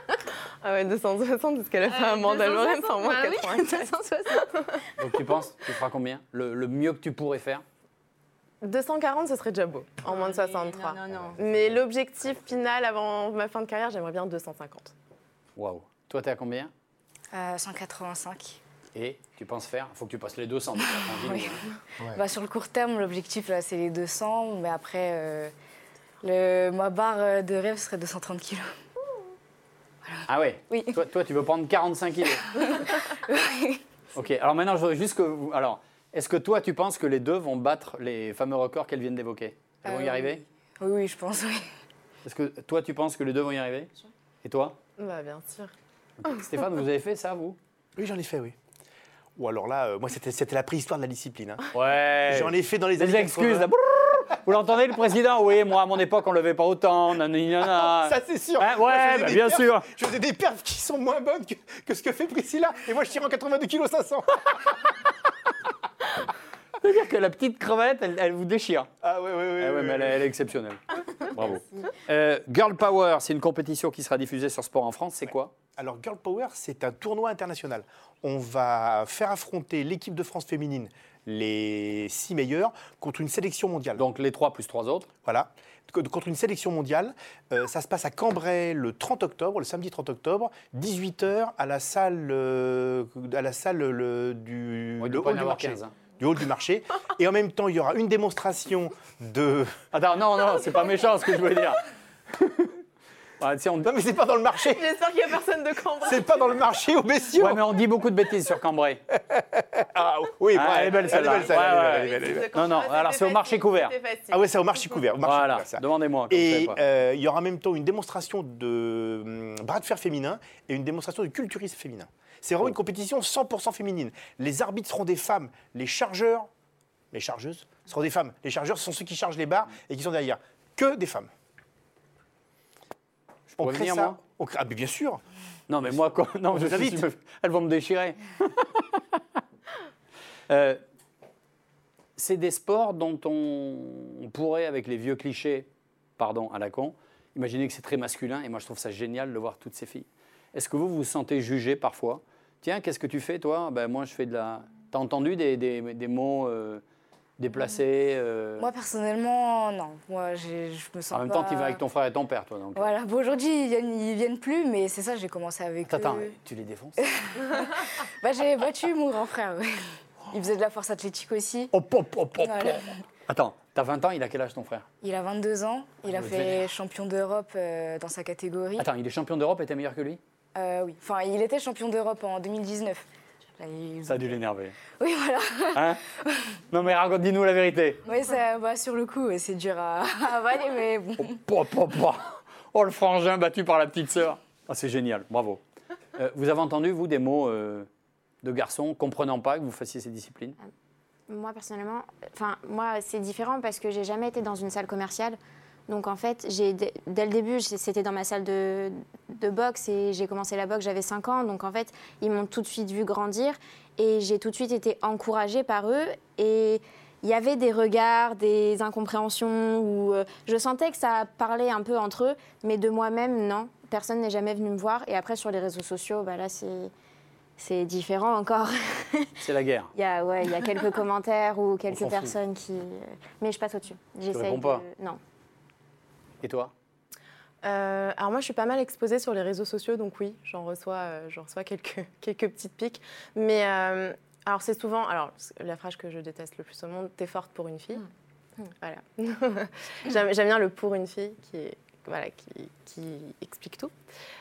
Ah ouais, 260 parce qu'elle a Euh, fait un Mandalorian sans moins bah 84. 260. Donc, tu penses, tu feras combien le, le mieux que tu pourrais faire 240, ce serait déjà beau, en moins de 63. Ah Non, non, non. Mais l'objectif final avant ma fin de carrière, j'aimerais bien 250. Waouh. Toi, t'es à combien Euh, 185. Et tu penses faire Faut que tu passes les 200. déjà, tranquille. Oui. Bah, sur le court terme, l'objectif là, c'est les 200, mais après, euh, le, ma barre euh, de rêve serait 230 kilos. Ah ouais Oui. Toi, toi, tu veux prendre 45 kilos Ok, alors maintenant, je voudrais juste que vous... Alors, est-ce que toi, tu penses que les deux vont battre les fameux records qu'elles viennent d'évoquer Elles Euh, vont y oui. arriver Oui, oui, je pense, oui. Est-ce que toi, tu penses que les deux vont y arriver Et toi Bah bien sûr. Stéphane, vous avez fait ça, vous Oui, j'en ai fait, oui. Ou alors là, euh, moi, c'était c'était la préhistoire de la discipline. hein. Ouais J'en ai fait dans les années Des excuses, 80. là. Brrr. Vous l'entendez, le président Oui, moi, à mon époque, on levait pas autant, nanani, nanana. Ça, c'est sûr. Hein, ouais, Moi, je faisais bah, des bien perfs- sûr. Je faisais des perfs qui sont moins bonnes que, que ce que fait Priscilla. Et moi, je tire en 82 kg 500. C'est-à-dire que la petite crevette, elle, elle vous déchire. Ah ouais, ouais, ouais. Ah ouais, ouais, mais elle, est- ouais. elle est exceptionnelle. Bravo. Euh, Girl Power, c'est une compétition qui sera diffusée sur Sport en France. C'est quoi Alors, Girl Power, c'est un tournoi international. On va faire affronter l'équipe de France féminine, les six meilleurs, contre une sélection mondiale. Donc les trois plus trois autres. Voilà. Co- Contre une sélection mondiale. Euh, ça se passe à Cambrai le 30 octobre, le samedi 30 octobre, 18h à la salle, euh, à la salle le- du, Ouais, il le doit pas hall y en du avoir marché. 15, hein. Du hall du marché. Et en même temps, il y aura une démonstration de. Attends, non, non, c'est pas méchant ce que je veux dire. Ah, tu sais, on... Non, mais c'est pas dans le marché J'espère qu'il n'y a personne de Cambrai. C'est pas dans le marché, au messieurs Ouais, mais on dit beaucoup de bêtises sur Cambrai. Ah oui, Ah, bref, elle est belle, celle-là. Elle Ouais, est belle, celle-là, elle est ouais, belle, elle est belle, elle est belle. Non, non, alors c'est au marché couvert. Ah ouais, c'est au marché couvert. au marché Voilà, couvert, ça. demandez-moi. comme je sais Et pas. euh, il y aura en même temps une démonstration de hum, bras de fer féminin et une démonstration de culturisme féminin. C'est Oh. vraiment une compétition 100% féminine. Les arbitres seront des femmes, les chargeurs, les chargeuses seront des femmes. Les chargeurs ce sont ceux qui chargent les barres et qui sont derrière. Que des femmes. Je On pourrais crée venir, ça. moi on crée- Ah mais bien sûr. Non, mais moi, quoi Non, je vous suis- invite. Elles vont me déchirer. Euh, c'est des sports dont on, on pourrait, avec les vieux clichés, pardon, à la con, imaginer que c'est très masculin. Et moi, je trouve ça génial de voir toutes ces filles. Est-ce que vous vous sentez jugé parfois Tiens, qu'est-ce que tu fais, toi Ben moi, je fais de la. T'as entendu des, des- des mots euh, déplacé euh, Moi, personnellement, non. Moi, j'ai- je me sens En même pas- temps, tu vas avec ton frère et ton père, toi. Donc. Voilà, bon, aujourd'hui, ils viennent, ils viennent plus, mais c'est ça, j'ai commencé avec Attends, attends, eux. tu les défonces Bah, j'ai battu mon grand frère, oui. Il faisait de la force athlétique aussi. Hop, hop, hop, hop. Voilà. Attends, t'as 20 ans, il a quel âge ton frère Il a 22 ans, il Il a doit être fait vénère. champion d'Europe euh, dans sa catégorie. Ah, Attends, il est champion d'Europe et t'es meilleur que lui Euh, oui, enfin, il était champion d'Europe en 2019. Là, il- Ça a dû l'énerver. Oui, voilà. Hein Non mais raconte, dis-nous la vérité. Oui, ça, bah, sur le coup, ouais, c'est dur à à avaler, mais bon. Oh, po, po, po. Oh, le frangin battu par la petite sœur. Ah, c'est génial, bravo. Euh, vous avez entendu, vous, des mots euh, de garçons comprenant pas que vous fassiez ces disciplines Moi, personnellement, enfin, moi, c'est différent parce que j'ai jamais été dans une salle commerciale. Donc, en fait, j'ai, dès dès le début, j'ai- c'était dans ma salle de, de boxe et j'ai commencé la boxe, j'avais 5 ans. Donc, en fait, ils m'ont tout de suite vu grandir et j'ai tout de suite été encouragée par eux. Et il y avait des regards, des incompréhensions où euh, je sentais que ça parlait un peu entre eux, mais de moi-même, non. Personne n'est jamais venu me voir. Et après, sur les réseaux sociaux, bah là, c'est, c'est différent encore. C'est la guerre. Il y a, ouais, il y a quelques commentaires ou s'en quelques fout. personnes qui. euh, Mais je passe au-dessus. J'essaye. réponds pas. de- Non. Et toi Euh, alors moi, je suis pas mal exposée sur les réseaux sociaux, donc oui, j'en reçois, euh, j'en reçois quelques, quelques petites piques. Mais euh, alors c'est souvent, alors c'est la phrase que je déteste le plus au monde, t'es forte pour une fille. Hmm. Hmm. Voilà. j'aime, j'aime bien le pour une fille qui, est- voilà, qui, qui explique tout.